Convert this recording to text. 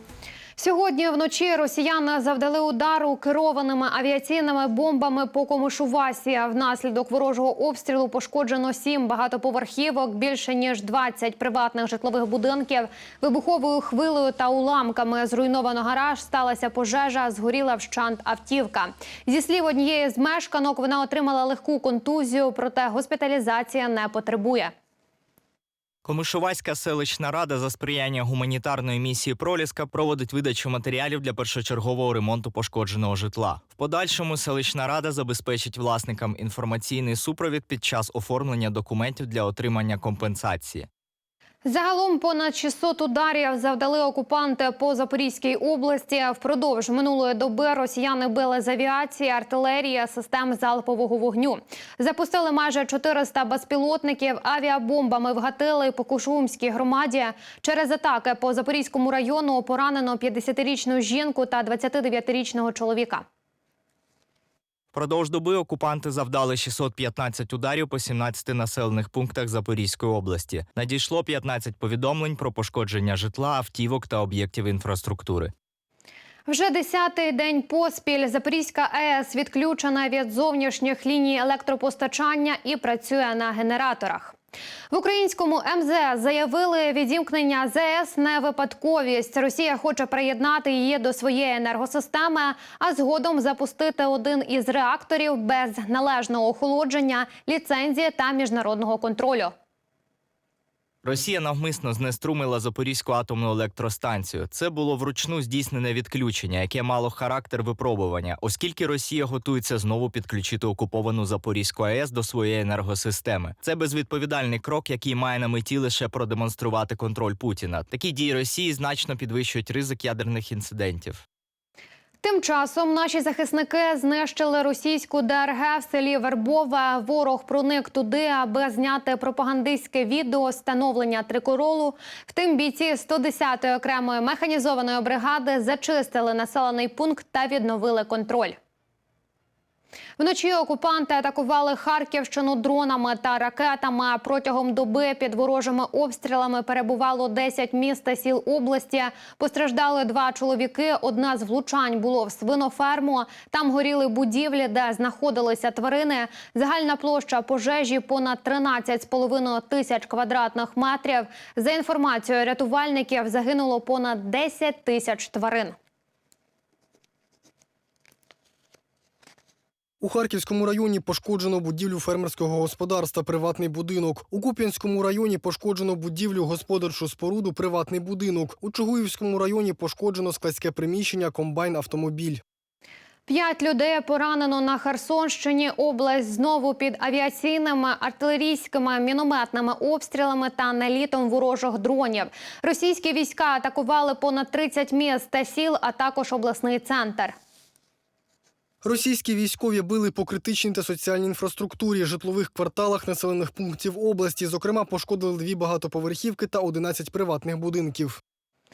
Сьогодні вночі росіяни завдали удару керованими авіаційними бомбами по Комишувасі. Внаслідок ворожого обстрілу пошкоджено сім багатоповерхівок, більше ніж 20 приватних житлових будинків. Вибуховою хвилею та уламками зруйновано гараж. Сталася пожежа, згоріла вщант автівка. Зі слів однієї з мешканок, вона отримала легку контузію, проте госпіталізація не потребує. Комишувацька селищна рада за сприяння гуманітарної місії Проліска проводить видачу матеріалів для першочергового ремонту пошкодженого житла. В подальшому селищна рада забезпечить власникам інформаційний супровід під час оформлення документів для отримання компенсації. Загалом понад 600 ударів завдали окупанти по Запорізькій області. Впродовж минулої доби росіяни били з авіації, артилерії, систем залпового вогню. Запустили майже 400 безпілотників. Авіабомбами вгатили по Кушумській громаді. Через атаки по Запорізькому району поранено 50-річну жінку та 29-річного чоловіка. Впродовж доби окупанти завдали 615 ударів по 17 населених пунктах Запорізької області. Надійшло 15 повідомлень про пошкодження житла, автівок та об'єктів інфраструктури. Вже десятий день поспіль Запорізька АЕС відключена від зовнішніх ліній електропостачання і працює на генераторах. В українському МЗС заявили, відімкнення ЗС не випадковість. Росія хоче приєднати її до своєї енергосистеми, а згодом запустити один із реакторів без належного охолодження, ліцензії та міжнародного контролю. Росія навмисно знеструмила Запорізьку атомну електростанцію. Це було вручну здійснене відключення, яке мало характер випробування, оскільки Росія готується знову підключити окуповану Запорізьку АЕС до своєї енергосистеми. Це безвідповідальний крок, який має на меті лише продемонструвати контроль Путіна. Такі дії Росії значно підвищують ризик ядерних інцидентів. Тим часом наші захисники знищили російську ДРГ в селі Вербове. Ворог проник туди, аби зняти пропагандистське відео встановлення трикоролу. Втім, бійці 110-ї окремої механізованої бригади зачистили населений пункт та відновили контроль. Вночі окупанти атакували Харківщину дронами та ракетами. Протягом доби під ворожими обстрілами перебувало 10 міст та сіл області. Постраждали два чоловіки. Одна з влучань було в свиноферму. Там горіли будівлі, де знаходилися тварини. Загальна площа пожежі понад 13,5 тисяч квадратних метрів. За інформацією рятувальників, загинуло понад 10 тисяч тварин. У Харківському районі пошкоджено будівлю фермерського господарства, приватний будинок. У Куп'янському районі пошкоджено будівлю господарчу споруду, приватний будинок. У Чугуївському районі пошкоджено складське приміщення, комбайн, автомобіль. П'ять людей поранено на Херсонщині. Область знову під авіаційними, артилерійськими, мінометними обстрілами та налітом ворожих дронів. Російські війська атакували понад 30 міст та сіл, а також обласний центр. Російські військові били по критичній та соціальній інфраструктурі, житлових кварталах населених пунктів області. Зокрема, пошкодили дві багатоповерхівки та 11 приватних будинків.